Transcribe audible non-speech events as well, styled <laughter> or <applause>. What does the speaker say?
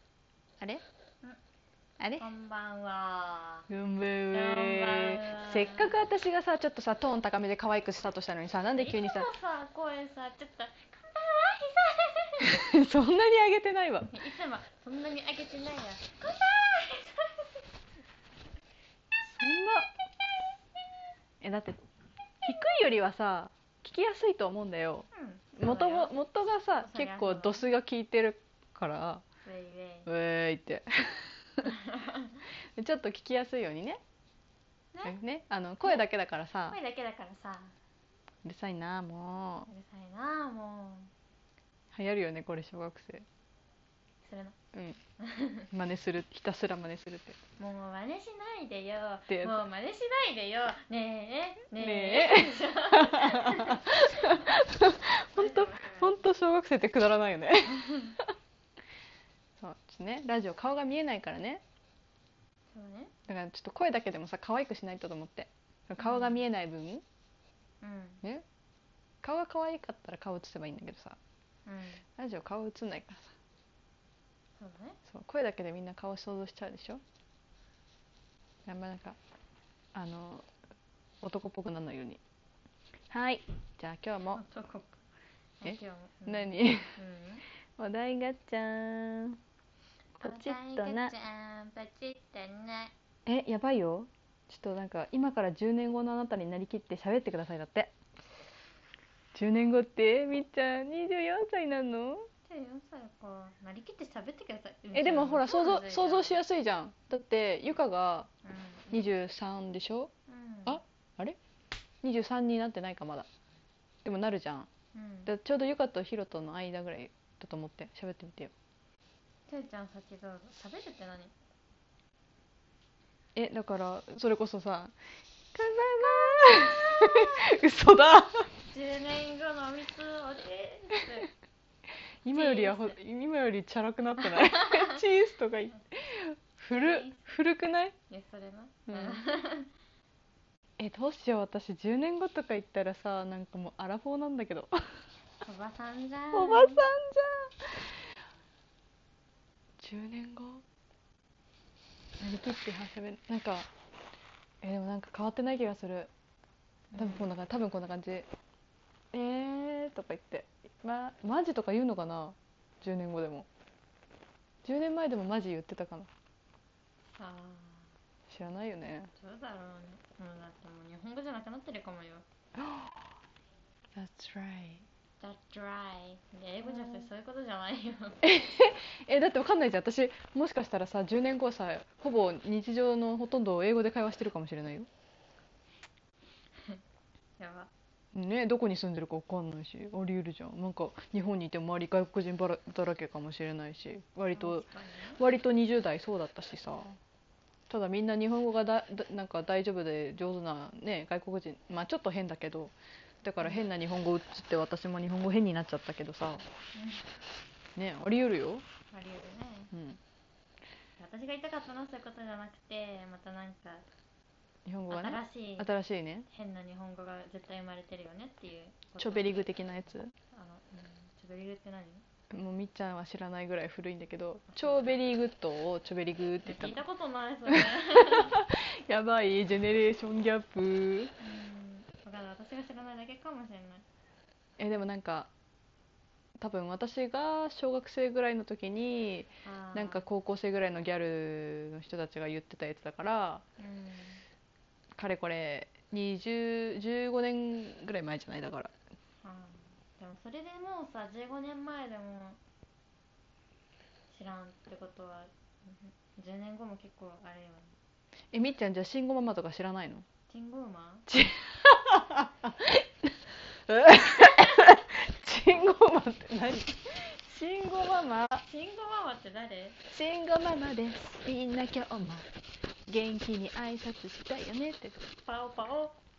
あれあれこんばんは。こんばんこんばんはせっかく私がさ、ちょっとさ、トーン高めで可愛くスタートしたのにさ、なんで急にさ <laughs> い、つもさ、声さ、ちょっと、こんばんは、ひそんなに上げてないわ。さいつもそんなに上げてないや。こんばんは、そんな。え、だって、低いよりはさ、聞きやすいと思うんだよ。うん元もそう元がさ、そうだよ結構ドスが効いてるから、だよウェイウウェーイっ <laughs> て。ちょっと聞きやすいようにね。ェイねね、あの声だけだからさ声、だけだからさ、うるさいな、もうるさいなあ、もう。流行るよね、これ小学生。う。するの。 <laughs> うん。真似する、ひたすら真似するって。もう真似しないでよ。てもう真似しないでよ。ねえ、ねねえ。本当本当小学生ってくだらないよね <laughs> そうですねラジオ顔が見えないからねそうね。だからちょっと声だけでもさ可愛くしないとと思って顔が見えない分、うん。ね顔が可愛かったら顔映せばいいんだけどさうん。ラジオ顔映んないからさそうだね。そう声だけでみんな顔想像しちゃうでしょやっぱなんかあの男っぽくならないようにはいじゃあ今日も、男っぽい。え今日もうん何 <laughs> うん。お題ガチャーンポチッとなお題ガチャンポチッとなえやばいよちょっとなんか今から10年後のあなたになりきって喋ってくださいだって10年後ってみっちゃん24歳なのじゃあ4歳かなりきって喋ってくださいえでもほら想像想像しよやすいじゃんだってゆかがうん、 23でしょうん、ああれ23になってないかまだでもなるじゃんうんだちょうどゆかとひろとの間ぐらいだと思って喋ってみてよてるちゃん先どうぞ喋るって何えだからそれこそさ「こんばんは」 <laughs> 嘘だ10年後のお水をおでーす今よりはほチ今よりチャラくなってない <laughs> チーズとか言って古チーズ古くない、いやそれな、うんうん、えどうしよう私10年後とか言ったらさなんかもうアラフォーなんだけどおばおばさんじゃんさんじゃん10年後なりきって話しゃべんなんかえでもなんか変わってない気がする多分こんな感じ多分こんな感じえーとか言ってまマジとか言うのかな10年後でも10年前でもマジ言ってたかなあ知らないよねーどうだろうねもうだってもう日本語じゃなくなってるかもよ That's right That's right いや英語じゃなくてそういうことじゃないよえだってわかんないじゃん私もしかしたらさ10年後さほぼ日常のほとんどを英語で会話してるかもしれないよやばねどこに住んでるかわかんないしあり得るじゃんなんか日本にいても周り外国人ばらだらけかもしれないし割と確かにね割と20代そうだったしさただみんな日本語がだだなんか大丈夫で上手な、ね、外国人まあちょっと変だけどだから変な日本語映って私も日本語変になっちゃったけどさねあり得るよ、あり得るねうん、私が言いたかったのはそういうことじゃなくてまたなんか日本語がね新しい新しいね変な日本語が絶対生まれてるよねっていうことチョベリグ的なやつあの、うん、チョベリグって何もうみっちゃんは知らないぐらい古いんだけど「超ベリーグッド」を「チョベリグ」って言った聞いたのことな <laughs> いそれうやばいジェネレーションギャップん分かんない私が知らないだけかもしれないえでもなんか多分私が小学生ぐらいの時にあーなんか高校生ぐらいのギャルの人たちが言ってたやつだからうんかれこれ20 15年ぐらい前じゃないだからあーでもそれでもうさ15年前でも知らんってことはうん10年後も結構あれよえみっちゃんじゃあ慎吾ママとか知らないのチングーマン <laughs> 慎吾ママって何慎吾ママチングーママって誰慎吾ママですみんな今日も元気に挨拶したいよねってパオパオ